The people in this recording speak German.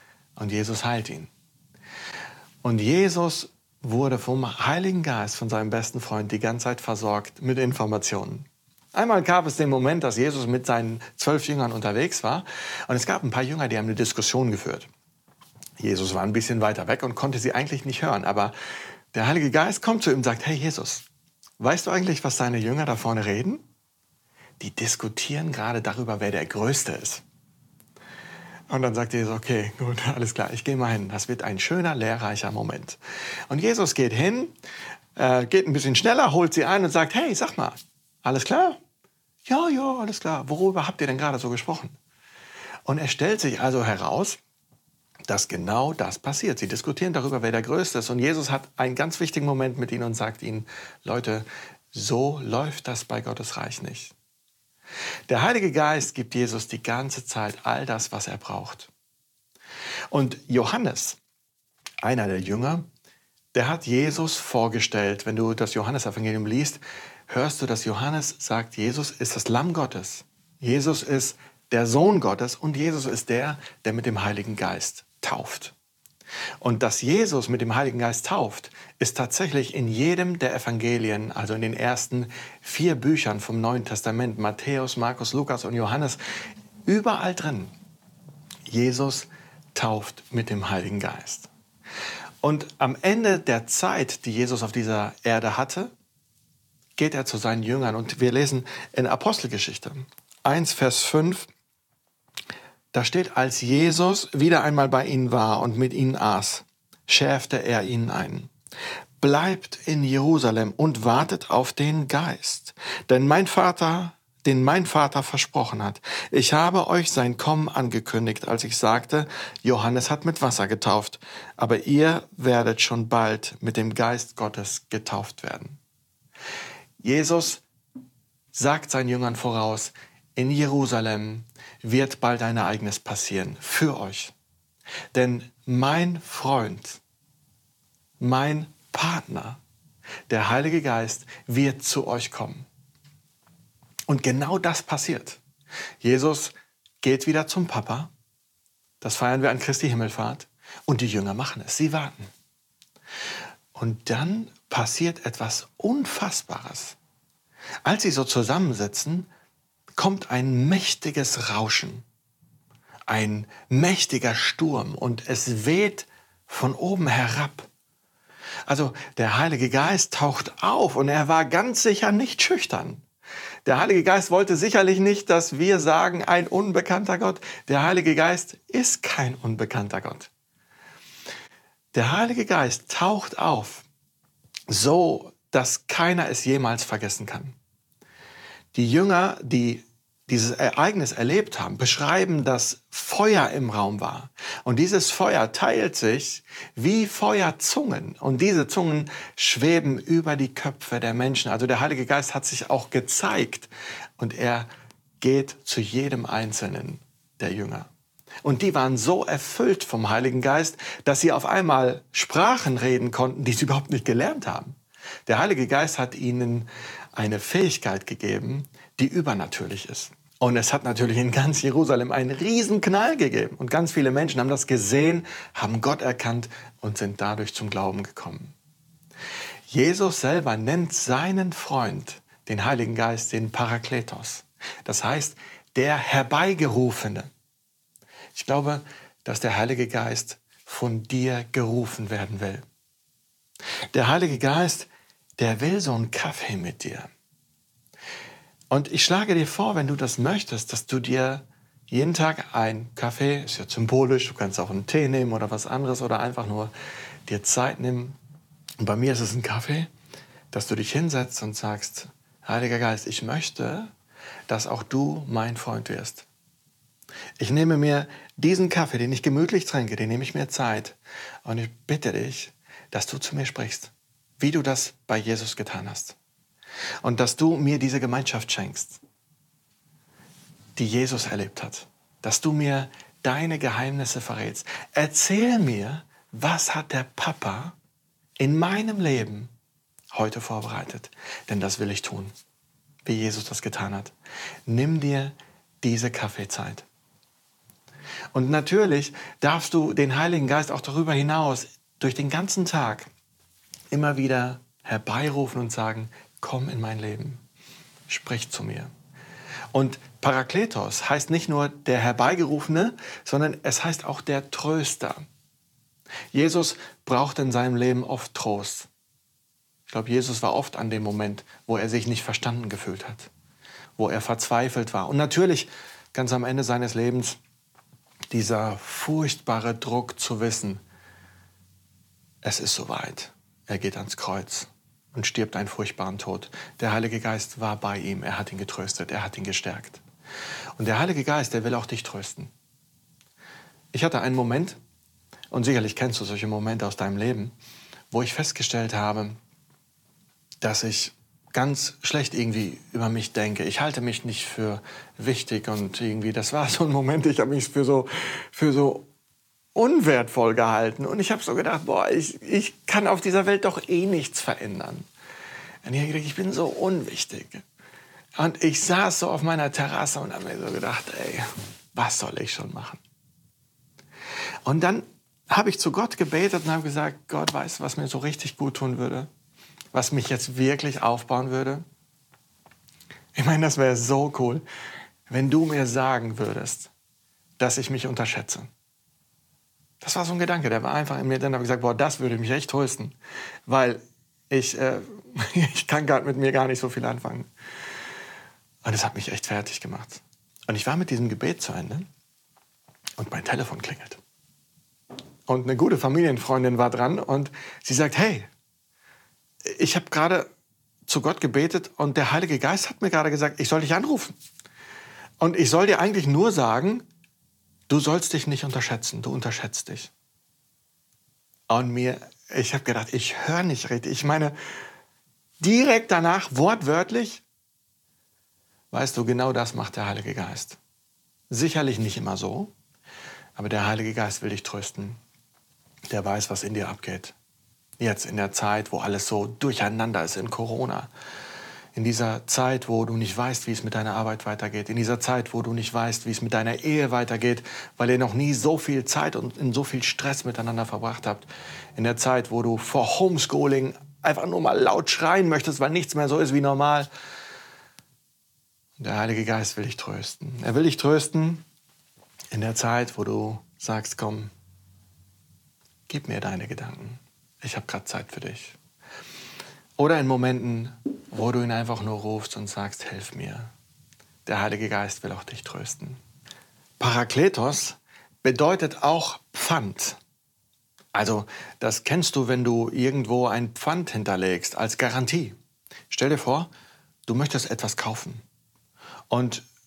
Und Jesus heilt ihn. Und Jesus wurde vom Heiligen Geist, von seinem besten Freund, die ganze Zeit versorgt mit Informationen. Einmal gab es den Moment, dass Jesus mit seinen zwölf Jüngern unterwegs war und es gab ein paar Jünger, die haben eine Diskussion geführt. Jesus war ein bisschen weiter weg und konnte sie eigentlich nicht hören, aber der Heilige Geist kommt zu ihm und sagt, hey Jesus, weißt du eigentlich, was deine Jünger da vorne reden? Die diskutieren gerade darüber, wer der Größte ist. Und dann sagt Jesus, okay, gut, alles klar, ich gehe mal hin. Das wird ein schöner, lehrreicher Moment. Und Jesus geht hin, äh, geht ein bisschen schneller, holt sie ein und sagt, hey, sag mal, alles klar? Ja, ja, alles klar. Worüber habt ihr denn gerade so gesprochen? Und es stellt sich also heraus, dass genau das passiert. Sie diskutieren darüber, wer der Größte ist. Und Jesus hat einen ganz wichtigen Moment mit ihnen und sagt ihnen, Leute, so läuft das bei Gottes Reich nicht. Der Heilige Geist gibt Jesus die ganze Zeit all das, was er braucht. Und Johannes, einer der Jünger, der hat Jesus vorgestellt, wenn du das Johannesevangelium liest, hörst du, dass Johannes sagt, Jesus ist das Lamm Gottes. Jesus ist der Sohn Gottes und Jesus ist der, der mit dem Heiligen Geist tauft. Und dass Jesus mit dem Heiligen Geist tauft, ist tatsächlich in jedem der Evangelien, also in den ersten vier Büchern vom Neuen Testament, Matthäus, Markus, Lukas und Johannes, überall drin. Jesus tauft mit dem Heiligen Geist. Und am Ende der Zeit, die Jesus auf dieser Erde hatte, geht er zu seinen Jüngern. Und wir lesen in Apostelgeschichte 1, Vers 5, da steht, als Jesus wieder einmal bei ihnen war und mit ihnen aß, schärfte er ihnen ein. Bleibt in Jerusalem und wartet auf den Geist. Denn mein Vater, den mein Vater versprochen hat. Ich habe euch sein Kommen angekündigt, als ich sagte, Johannes hat mit Wasser getauft, aber ihr werdet schon bald mit dem Geist Gottes getauft werden. Jesus sagt seinen Jüngern voraus, in Jerusalem wird bald ein Ereignis passieren für euch. Denn mein Freund, mein Partner, der Heilige Geist wird zu euch kommen. Und genau das passiert. Jesus geht wieder zum Papa. Das feiern wir an Christi Himmelfahrt. Und die Jünger machen es. Sie warten. Und dann passiert etwas Unfassbares. Als sie so zusammensitzen, kommt ein mächtiges Rauschen, ein mächtiger Sturm und es weht von oben herab. Also der Heilige Geist taucht auf und er war ganz sicher nicht schüchtern. Der Heilige Geist wollte sicherlich nicht, dass wir sagen, ein unbekannter Gott. Der Heilige Geist ist kein unbekannter Gott. Der Heilige Geist taucht auf, so dass keiner es jemals vergessen kann. Die Jünger, die dieses Ereignis erlebt haben, beschreiben, dass Feuer im Raum war. Und dieses Feuer teilt sich wie Feuerzungen. Und diese Zungen schweben über die Köpfe der Menschen. Also der Heilige Geist hat sich auch gezeigt. Und er geht zu jedem Einzelnen der Jünger. Und die waren so erfüllt vom Heiligen Geist, dass sie auf einmal Sprachen reden konnten, die sie überhaupt nicht gelernt haben. Der Heilige Geist hat ihnen eine Fähigkeit gegeben, die übernatürlich ist. Und es hat natürlich in ganz Jerusalem einen riesen Knall gegeben. Und ganz viele Menschen haben das gesehen, haben Gott erkannt und sind dadurch zum Glauben gekommen. Jesus selber nennt seinen Freund, den Heiligen Geist, den Parakletos. Das heißt, der Herbeigerufene. Ich glaube, dass der Heilige Geist von dir gerufen werden will. Der Heilige Geist, der will so einen Kaffee mit dir. Und ich schlage dir vor, wenn du das möchtest, dass du dir jeden Tag einen Kaffee, ist ja symbolisch, du kannst auch einen Tee nehmen oder was anderes oder einfach nur dir Zeit nehmen. Und bei mir ist es ein Kaffee, dass du dich hinsetzt und sagst, Heiliger Geist, ich möchte, dass auch du mein Freund wirst. Ich nehme mir diesen Kaffee, den ich gemütlich trinke, den nehme ich mir Zeit und ich bitte dich, dass du zu mir sprichst, wie du das bei Jesus getan hast. Und dass du mir diese Gemeinschaft schenkst, die Jesus erlebt hat. Dass du mir deine Geheimnisse verrätst. Erzähl mir, was hat der Papa in meinem Leben heute vorbereitet. Denn das will ich tun, wie Jesus das getan hat. Nimm dir diese Kaffeezeit. Und natürlich darfst du den Heiligen Geist auch darüber hinaus durch den ganzen Tag immer wieder herbeirufen und sagen, komm in mein Leben, sprich zu mir. Und Parakletos heißt nicht nur der Herbeigerufene, sondern es heißt auch der Tröster. Jesus braucht in seinem Leben oft Trost. Ich glaube, Jesus war oft an dem Moment, wo er sich nicht verstanden gefühlt hat, wo er verzweifelt war. Und natürlich ganz am Ende seines Lebens dieser furchtbare Druck zu wissen, es ist soweit, er geht ans Kreuz und stirbt einen furchtbaren Tod. Der Heilige Geist war bei ihm, er hat ihn getröstet, er hat ihn gestärkt. Und der Heilige Geist, der will auch dich trösten. Ich hatte einen Moment, und sicherlich kennst du solche Momente aus deinem Leben, wo ich festgestellt habe, dass ich ganz schlecht irgendwie über mich denke. Ich halte mich nicht für wichtig und irgendwie, das war so ein Moment, ich habe mich für so, für so unwertvoll gehalten. Und ich habe so gedacht, boah, ich, ich kann auf dieser Welt doch eh nichts verändern. Und ich habe gedacht, ich bin so unwichtig. Und ich saß so auf meiner Terrasse und habe mir so gedacht, ey, was soll ich schon machen? Und dann habe ich zu Gott gebetet und habe gesagt, Gott weiß, was mir so richtig gut tun würde, was mich jetzt wirklich aufbauen würde. Ich meine, das wäre so cool, wenn du mir sagen würdest, dass ich mich unterschätze. Das war so ein Gedanke, der war einfach in mir. Dann habe ich gesagt, boah, das würde mich echt trösten, weil ich, äh, ich kann gerade mit mir gar nicht so viel anfangen. Und es hat mich echt fertig gemacht. Und ich war mit diesem Gebet zu Ende und mein Telefon klingelt. Und eine gute Familienfreundin war dran und sie sagt, hey, ich habe gerade zu Gott gebetet und der Heilige Geist hat mir gerade gesagt, ich soll dich anrufen. Und ich soll dir eigentlich nur sagen, du sollst dich nicht unterschätzen, du unterschätzt dich. Und mir, ich habe gedacht, ich höre nicht richtig. Ich meine, direkt danach, wortwörtlich, weißt du, genau das macht der Heilige Geist. Sicherlich nicht immer so, aber der Heilige Geist will dich trösten. Der weiß, was in dir abgeht. Jetzt in der Zeit, wo alles so durcheinander ist in Corona. In dieser Zeit, wo du nicht weißt, wie es mit deiner Arbeit weitergeht. In dieser Zeit, wo du nicht weißt, wie es mit deiner Ehe weitergeht, weil ihr noch nie so viel Zeit und in so viel Stress miteinander verbracht habt. In der Zeit, wo du vor Homeschooling einfach nur mal laut schreien möchtest, weil nichts mehr so ist wie normal. Der Heilige Geist will dich trösten. Er will dich trösten in der Zeit, wo du sagst, komm, gib mir deine Gedanken. Ich habe gerade Zeit für dich. Oder in Momenten, wo du ihn einfach nur rufst und sagst, hilf mir. Der Heilige Geist will auch dich trösten. Parakletos bedeutet auch Pfand. Also das kennst du, wenn du irgendwo ein Pfand hinterlegst als Garantie. Stell dir vor, du möchtest etwas kaufen und